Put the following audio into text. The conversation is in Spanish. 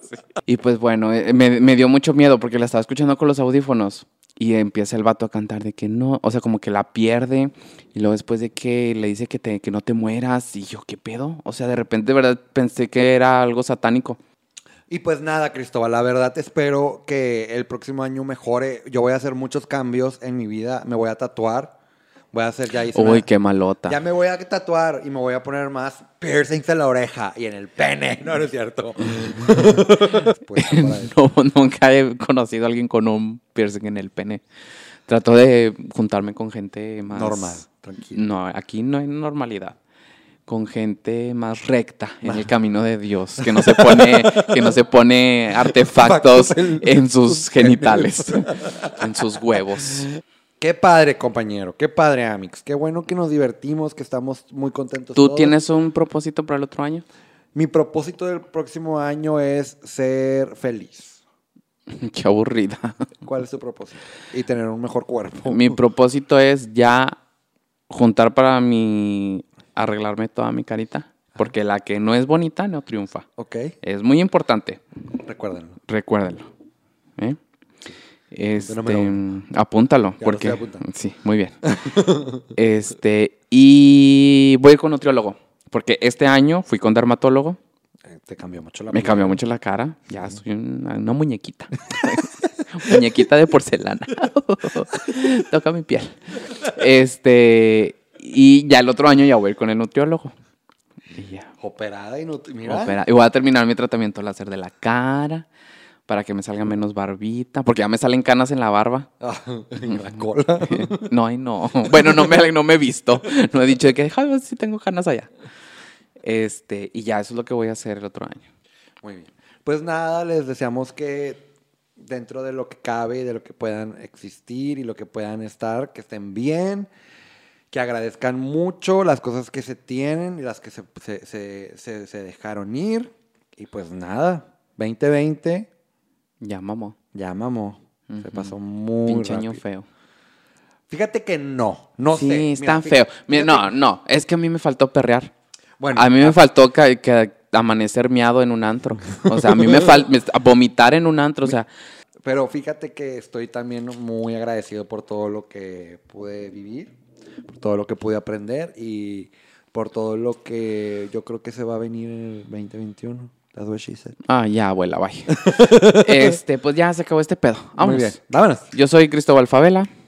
Y pues bueno, eh, me, me dio mucho miedo porque la estaba escuchando con los audífonos. Y empieza el vato a cantar de que no, o sea, como que la pierde. Y luego después de que le dice que, te, que no te mueras. Y yo, ¿qué pedo? O sea, de repente, de verdad, pensé que era algo satánico. Y pues nada, Cristóbal, la verdad espero que el próximo año mejore. Yo voy a hacer muchos cambios en mi vida. Me voy a tatuar. Voy a hacer ya hice Uy, una- qué malota. Ya me voy a tatuar y me voy a poner más piercings en la oreja y en el pene. No, no es cierto. Pues, para- No, nunca he conocido a alguien con un piercing en el pene. Trato de juntarme con gente más... Normal, tranquilo. No, aquí no hay normalidad. Con gente más recta en el camino de Dios, que no se pone, que no se pone artefactos Factos en- en sus genitales, en sus huevos. Qué padre, compañero. Qué padre, Amix. Qué bueno que nos divertimos, que estamos muy contentos. ¿Tú todos. tienes un propósito para el otro año? Mi propósito del próximo año es ser feliz. Qué aburrida. ¿Cuál es tu propósito? Y tener un mejor cuerpo. Mi propósito es ya juntar para mi arreglarme toda mi carita, porque la que no es bonita no triunfa. Ok, Es muy importante. recuérdenlo. Recuérdalo. ¿eh? Este, número apúntalo, Ya lo porque estoy apuntando. sí, muy bien. este, y voy con nutriólogo, porque este año fui con dermatólogo, Eh, Te cambió mucho la me piel. cambió mucho la cara, ya soy una, una muñequita. muñequita de porcelana. Toca mi piel. Este, y ya el otro año ya voy a ir con el nutriólogo. Y ya. Operada y no... Mira. Opera- Y voy a terminar mi tratamiento láser de la cara para que me salga menos barbita, porque ya me salen canas en la barba. Ah, en la cola. No, ay, no. Bueno, no me, no me he visto. No he dicho de que, déjame ver si tengo canas allá. Este, y ya eso es lo que voy a hacer el otro año. Muy bien. Pues nada, les deseamos que dentro de lo que cabe y de lo que puedan existir y lo que puedan estar, que estén bien, que agradezcan mucho las cosas que se tienen y las que se, se- se- se- se dejaron ir. Y pues nada, 2020 Ya, mamó. ya mamó. Se pasó muy Pinche año rápido. feo. Fíjate que no, no sí, sé. Mira, está fí- feo. Mira, no, fíjate- no. Es que a mí me faltó perrear. Bueno, ah. a mí me faltó que, que amanecer miado en un antro. O sea, a mí me faltó vomitar en un antro. O sea, Pero fíjate que estoy también muy agradecido por todo lo que pude vivir, por todo lo que pude aprender y por todo lo que yo creo que se va a venir en el 2021. That's what she said. Ah, ya, abuela, bye. este, pues ya se acabó este pedo. Vamos. Muy bien. Vámonos. Yo soy Cristóbal Favela